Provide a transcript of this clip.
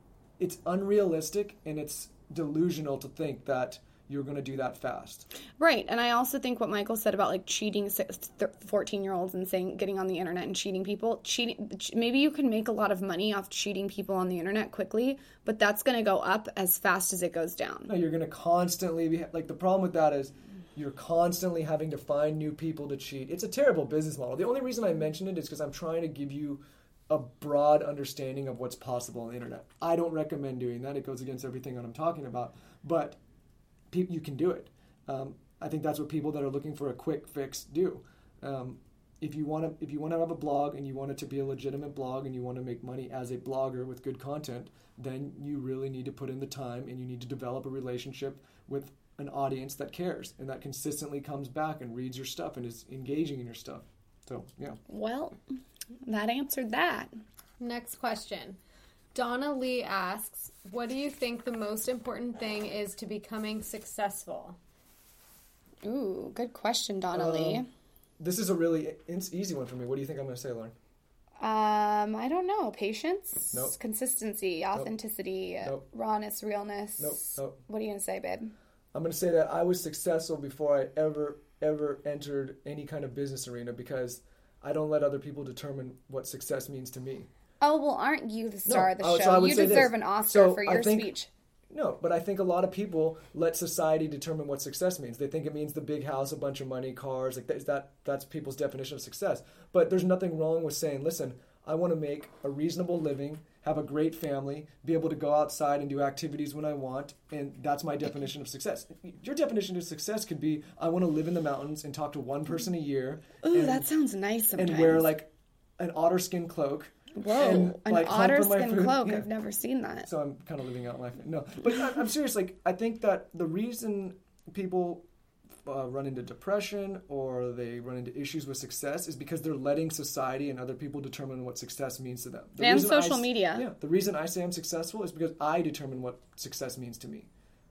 it's unrealistic and it's delusional to think that you're gonna do that fast. Right. And I also think what Michael said about like cheating 14 year olds and saying getting on the internet and cheating people, cheating, maybe you can make a lot of money off cheating people on the internet quickly, but that's going to go up as fast as it goes down. no you're gonna constantly be like the problem with that is you're constantly having to find new people to cheat. It's a terrible business model. The only reason i mention it is because i'm trying to give you a broad understanding of what's possible on the internet. I don't recommend doing that. It goes against everything that i'm talking about. But pe- you can do it um, i think that's what people that are looking for a quick fix do um, if you want to if you want to have a blog and you want it to be a legitimate blog and you want to make money as a blogger with good content then you really need to put in the time and you need to develop a relationship with an audience that cares and that consistently comes back and reads your stuff and is engaging in your stuff so yeah Well, that answered that. Next question. Donna Lee asks, "What do you think the most important thing is to becoming successful?" Ooh, good question, Donna Um, Lee. This is a really in- easy one for me. What do you think I'm going to say, Lauryn? Um, I don't know. Patience, Nope. consistency, authenticity, Nope. rawness, realness. Nope, nope. What are you gonna say, babe? I'm going to say that I was successful before I ever, ever entered any kind of business arena because I don't let other people determine what success means to me. Oh well, aren't you the star of the oh, show? Would you deserve an Oscar So for your think- speech. No, but I think a lot of people let society determine what success means. They think it means the big house, a bunch of money, cars. Like that, that that's people's definition of success. But there's nothing wrong with saying, "Listen, I want to make a reasonable living, have a great family, be able to go outside and do activities when I want, and that's my definition of success." Your definition of success could be, "I want to live in the mountains and talk to one person a year, Ooh, and, that sounds nice. Sometimes. and wear like an otter skin cloak." Whoa, and, an like, otter skin cloak. Yeah. I've never seen that. So I'm kind of living out my no, but I'm serious. Like I think that the reason people uh, run into depression or they run into issues with success is because they're letting society and other people determine what success means to them. The And reason I social media. Yeah, the reason I say I'm successful is because I determine what success means to me.